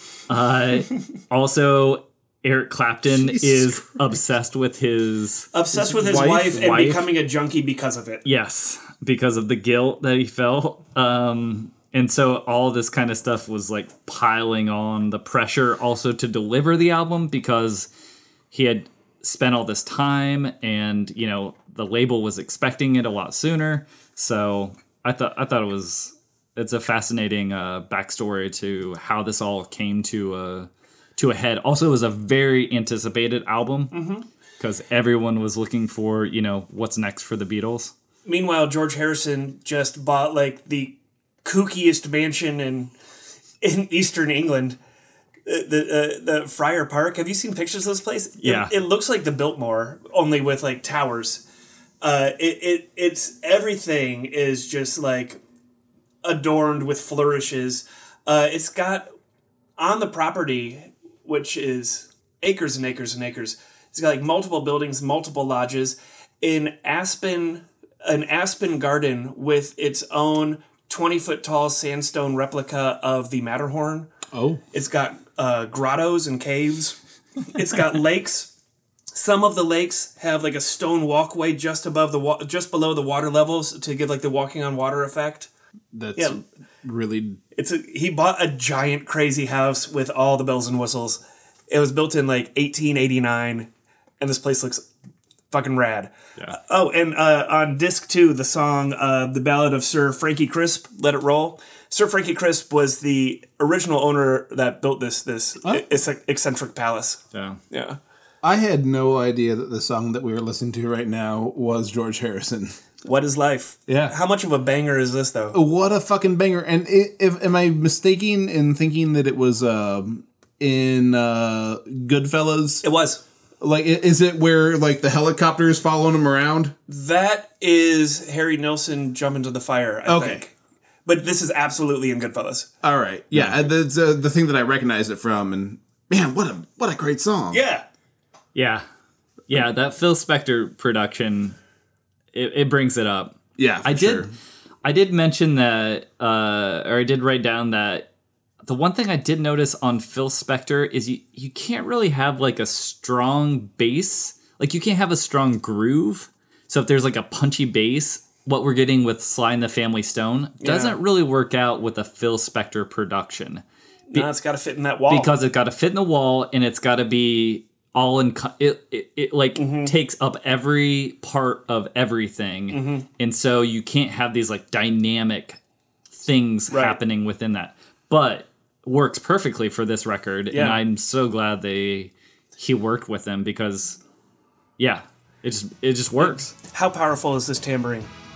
Uh, also, Eric Clapton Jesus is Christ. obsessed with his obsessed with his wife- wife, and wife. becoming a junkie because of it. Yes, because of the guilt that he felt. Um, and so all this kind of stuff was like piling on the pressure also to deliver the album because he had spent all this time and, you know, the label was expecting it a lot sooner. So I thought I thought it was it's a fascinating uh, backstory to how this all came to a to a head. Also, it was a very anticipated album because everyone was looking for you know what's next for the Beatles. Meanwhile, George Harrison just bought like the kookiest mansion in in Eastern England. Uh, The uh, the Friar Park. Have you seen pictures of this place? It- Yeah. it, looks like the Biltmore, only with like towers. Uh, it, it it's everything is just like adorned with flourishes. Uh, it's got on the property, which is acres and acres and acres. It's got like multiple buildings, multiple lodges, in Aspen, an Aspen garden with its own twenty foot tall sandstone replica of the Matterhorn. Oh, It's got uh, grottos and caves. It's got lakes. Some of the lakes have like a stone walkway just above the wa- just below the water levels to give like the walking on water effect. that's Yeah. Really It's a, he bought a giant crazy house with all the bells and whistles. It was built in like 1889, and this place looks fucking rad. Yeah. Oh, and uh, on disc two, the song uh, "The Ballad of Sir Frankie Crisp," "Let It Roll." Sir Frankie Crisp was the original owner that built this this ec- eccentric palace. Yeah. Yeah. I had no idea that the song that we were listening to right now was George Harrison. What is life? Yeah. How much of a banger is this though? What a fucking banger! And i if am I mistaken in thinking that it was um, in uh, Goodfellas? It was. Like, is it where like the helicopters following him around? That is Harry Nilsson jump into the fire. I Okay. think. But this is absolutely in Goodfellas. All right, yeah, that's uh, the thing that I recognize it from. And man, what a what a great song! Yeah. Yeah. Yeah, that Phil Spector production it, it brings it up. yeah, I did sure. I did mention that uh or I did write down that the one thing I did notice on Phil Spector is you you can't really have like a strong bass. Like you can't have a strong groove. So if there's like a punchy bass, what we're getting with Sly and the Family Stone doesn't really work out with a Phil Spector production. No, it's got to fit in that wall. because it's got to fit in the wall and it's got to be all in co- it, it, it like Mm-hmm. takes up every part of everything Mm-hmm. and so you can't have these like dynamic things Right. happening within that but works perfectly for this record and i'm so glad they he worked with them because yeah it just it just works How powerful is this tambourine?